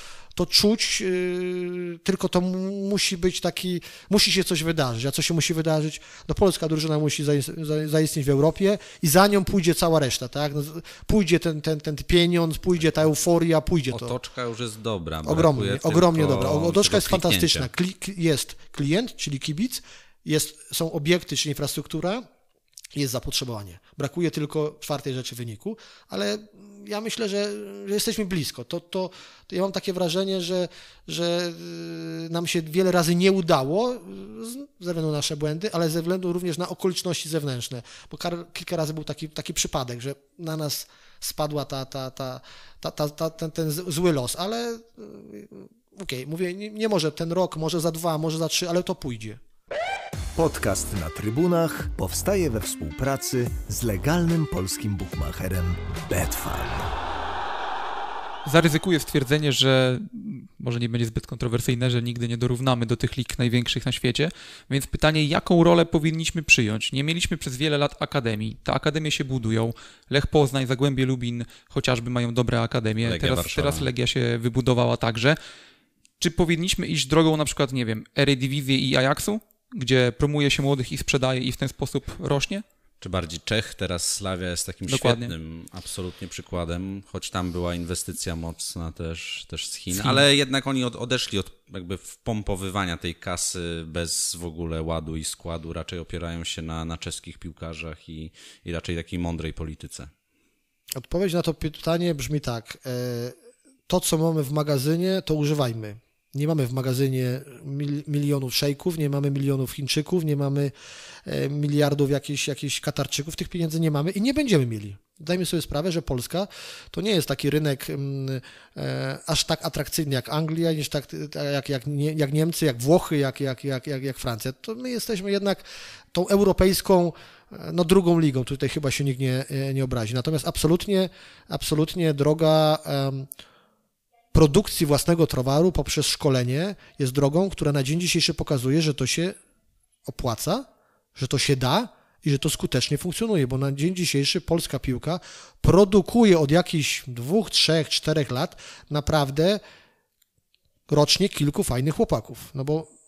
To czuć, yy, tylko to musi być taki, musi się coś wydarzyć. A co się musi wydarzyć? No polska drużyna musi zaistnieć w Europie i za nią pójdzie cała reszta, tak? No, pójdzie ten, ten, ten pieniądz, pójdzie ta euforia, pójdzie to. Otoczka już jest dobra. Ogromnie, ogromnie dobra. Otoczka jest fantastyczna. Kli, jest klient, czyli kibic, jest, są obiekty, czyli infrastruktura, jest zapotrzebowanie. Brakuje tylko czwartej rzeczy wyniku, ale ja myślę, że, jesteśmy blisko. To, to, to, ja mam takie wrażenie, że, że y, nam się wiele razy nie udało ze względu na nasze błędy, ale ze względu również na okoliczności zewnętrzne, bo kilka razy był taki, taki przypadek, że na nas spadła ta, ta, ta, ta, ta, ta ten, ten zły los, ale y, okej, okay, mówię, nie, nie może ten rok, może za dwa, może za trzy, ale to pójdzie. Podcast na trybunach powstaje we współpracy z legalnym polskim bookmacherem Betfan. Zaryzykuję stwierdzenie, że może nie będzie zbyt kontrowersyjne, że nigdy nie dorównamy do tych lig największych na świecie. Więc pytanie, jaką rolę powinniśmy przyjąć? Nie mieliśmy przez wiele lat akademii. Te akademie się budują. Lech Poznań, Zagłębie Lubin chociażby mają dobre akademie. Legia teraz, teraz Legia się wybudowała także. Czy powinniśmy iść drogą na przykład, nie wiem, Eredivisie i Ajaxu? Gdzie promuje się młodych i sprzedaje i w ten sposób rośnie? czy bardziej Czech, teraz Slavia jest takim Dokładnie. świetnym absolutnie przykładem, choć tam była inwestycja mocna też, też z Chin, Z Chin. ale jednak oni od, odeszli od jakby wpompowywania tej kasy bez w ogóle ładu i składu, raczej opierają się na, na czeskich piłkarzach i, i raczej takiej mądrej polityce. Odpowiedź na to pytanie brzmi tak. e, To, co mamy w magazynie, to używajmy. Nie mamy w magazynie mil, milionów szejków, nie mamy milionów Chińczyków, nie mamy e, miliardów jakichś, jakichś Katarczyków. Tych pieniędzy nie mamy i nie będziemy mieli. Dajmy sobie sprawę, że Polska to nie jest taki rynek mm, e, aż tak atrakcyjny jak Anglia, niż tak, jak, jak, nie, jak Niemcy, jak Włochy, jak, jak, jak, jak, jak Francja. To my jesteśmy jednak tą europejską e, no drugą ligą, tutaj chyba się nikt nie, e, nie obrazi. Natomiast absolutnie, absolutnie droga produkcji własnego towaru poprzez szkolenie jest drogą, która na dzień dzisiejszy pokazuje, że to się opłaca, że to się da i że to skutecznie funkcjonuje, bo na dzień dzisiejszy polska piłka produkuje od jakichś dwóch, trzech, czterech lat naprawdę rocznie kilku fajnych chłopaków. No bo